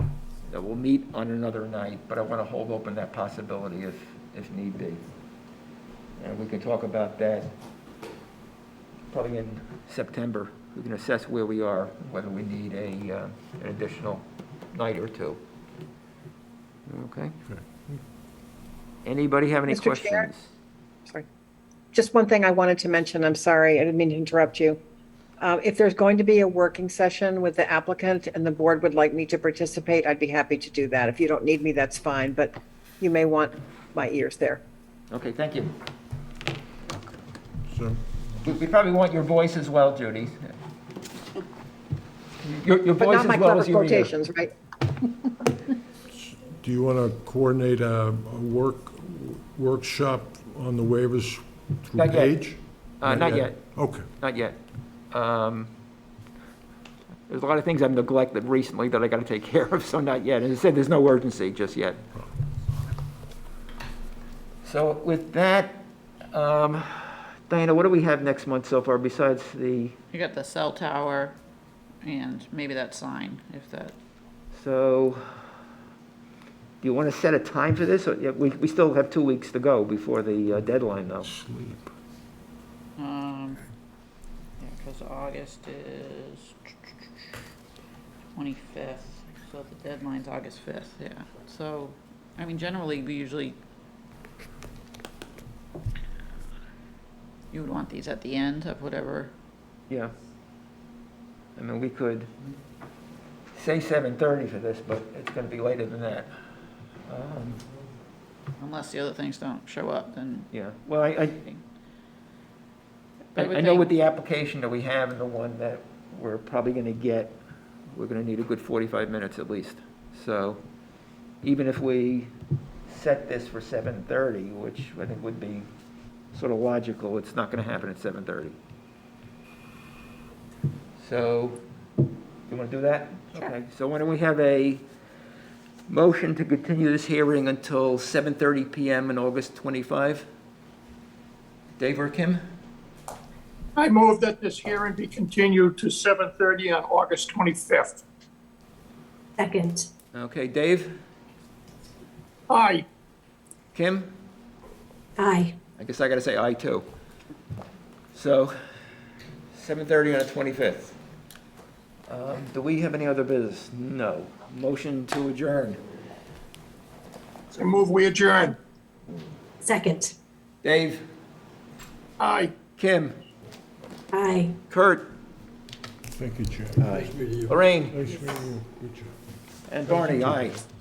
that we'll meet on another night, but I want to hold open that possibility if, if need be. And we can talk about that probably in September. We can assess where we are, whether we need a, uh, an additional night or two. Okay? Anybody have any Mr. Chair? questions? sorry. Just one thing I wanted to mention, I'm sorry, I didn't mean to interrupt you. Uh, If there's going to be a working session with the applicant and the board would like me to participate, I'd be happy to do that. If you don't need me, that's fine, but you may want my ears there. Okay, thank you. So, We- We probably want your voice as well, Judy. Your, your But voice not as my well clever as your ear. quotations, right? do you want to coordinate a, a work, workshop on the waivers through Not yet. Paige? Uh, not yet. Okay, Not yet. Um, There's a lot of things I've neglected recently that I got to take care of, so not yet. As I said, there's no urgency just yet. So with that, um, Diana, what do we have next month so far besides the, You got the cell tower and maybe that sign, if that, so, do you want to set a time for this? Or- yeah, We, we still have two weeks to go before the uh, deadline, though. sleep. um, yeah, because August is twenty-fifth, so the deadline's August fifth, yeah. So, I mean, generally, we usually, you would want these at the end of whatever, Yeah. I mean, we could say 7:30 for this, but it's going to be later than that. Um, unless the other things don't show up, then. Yeah, well, I, I- I, But I know with the application that we have and the one that we're probably going to get, we're going to need a good 45 minutes at least. So even if we set this for 7:30, which I think would be sort of logical, it's not going to happen at 7:30. So, you want to do that? Okay. So why don't we have a motion to continue this hearing until 7:30 PM on August 25? Dave or Kim? I move that this hearing be continued to 7:30 on August 25th. Second, Okay, Dave, Aye, Kim, aye, I guess I gotta say I too. So, seven thirty on the twenty-fifth. Um, do we have any other business? No. Motion to adjourn. I move we adjourn. second, Dave, Aye. Kim, aye. Kurt, Thank you, Chair. Lorraine, Nice meeting you. Good job. and Barney, aye.